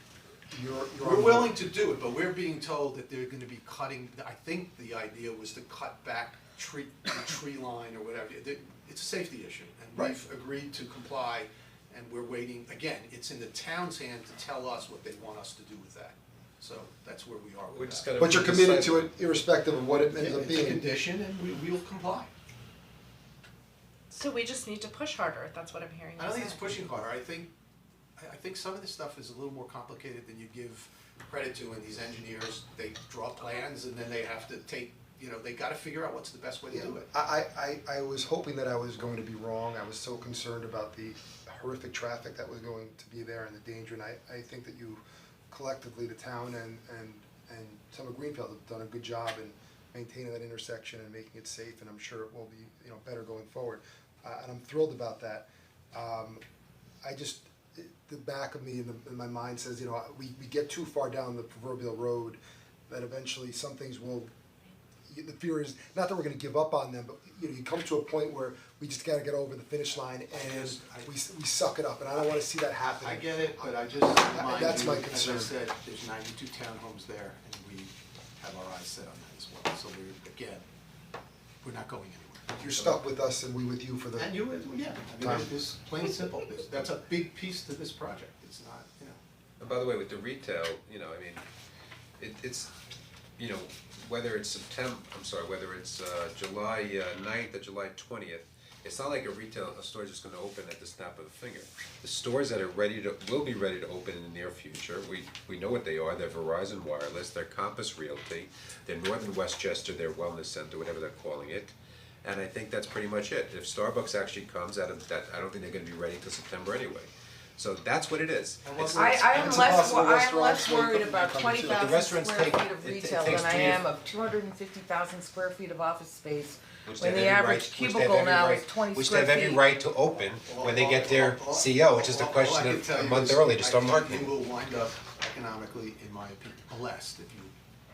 you're you're. on We're board. willing to do it, but we're being told that they're gonna be cutting, I think the idea was to cut back tree, the tree line or whatever. It- It's a safety issue, and we've Right. agreed to comply, and we're waiting, again, it's in the town's hand to tell us what they want us to do with that. So that's where we are We're with just that. gonna. But you're committed to decide- it irrespective of what it ends up It's a being. condition, and we, we'll comply. So we just need to push harder, that's what I'm hearing you I don't think it's say. pushing harder, I think, I, I think some of this stuff is a little more complicated than you give credit to, and these engineers, they draw plans and then they have to take, you know, they gotta figure out what's the best way to Yeah, do it. I I I I was hoping that I was going to be wrong, I was so concerned about the horrific traffic that was going to be there and the danger, and I I think that you collectively, the town and and and some of Greenfield have done a good job in maintaining that intersection and making it safe, and I'm sure it will be, you know, better going forward. Uh and I'm thrilled about that. Um I just, it- the back of me and the, and my mind says, you know, we we get too far down the proverbial road that eventually some things will you- the fear is not that we're gonna give up on them, but you know, you come to a point where we just gotta get over the finish line and we s- we suck it up, and I don't wanna see that happen. I get it, but I just remind you, That's as my I concern. said, there's ninety-two townhomes there, and we have our eyes set on that as well, so we're, again, we're not going anywhere. You're stuck with us and we with you for the. And you, yeah, I mean, Time. it's just plain and simple, This- that's a big piece to this project, it's not, you know. And by the way, with the retail, you know, I mean, it it's, you know, whether it's September, I'm sorry, whether it's uh July uh, 9th or July twentieth, it's not like a retail, a store's just gonna open at the snap of a finger. The stores that are ready to, will be ready to open in the near future, we we know what they are, they're Verizon Wireless, they're Compass Realty, they're Northern Westchester, their Wellness Center, whatever they're calling it. And I think that's pretty much it, if Starbucks actually comes out of that, I don't think they're gonna be ready till September anyway. So that's what it is, And what it's we're- I I am It's less, impossible wor- I am restaurants less won't worried come- about come to twenty the thousand restaurants square take- feet of it- it retail takes than I three or- am of two hundred and fifty thousand square feet of office space. Which When they the have every average right- which they have cubicle every now right- is twenty Which they square have every feet. right to open when they get their E CO, it's just a question of a month early to start All I can tell you is, I think you marketing. will wind up economically, in my opinion, blessed if you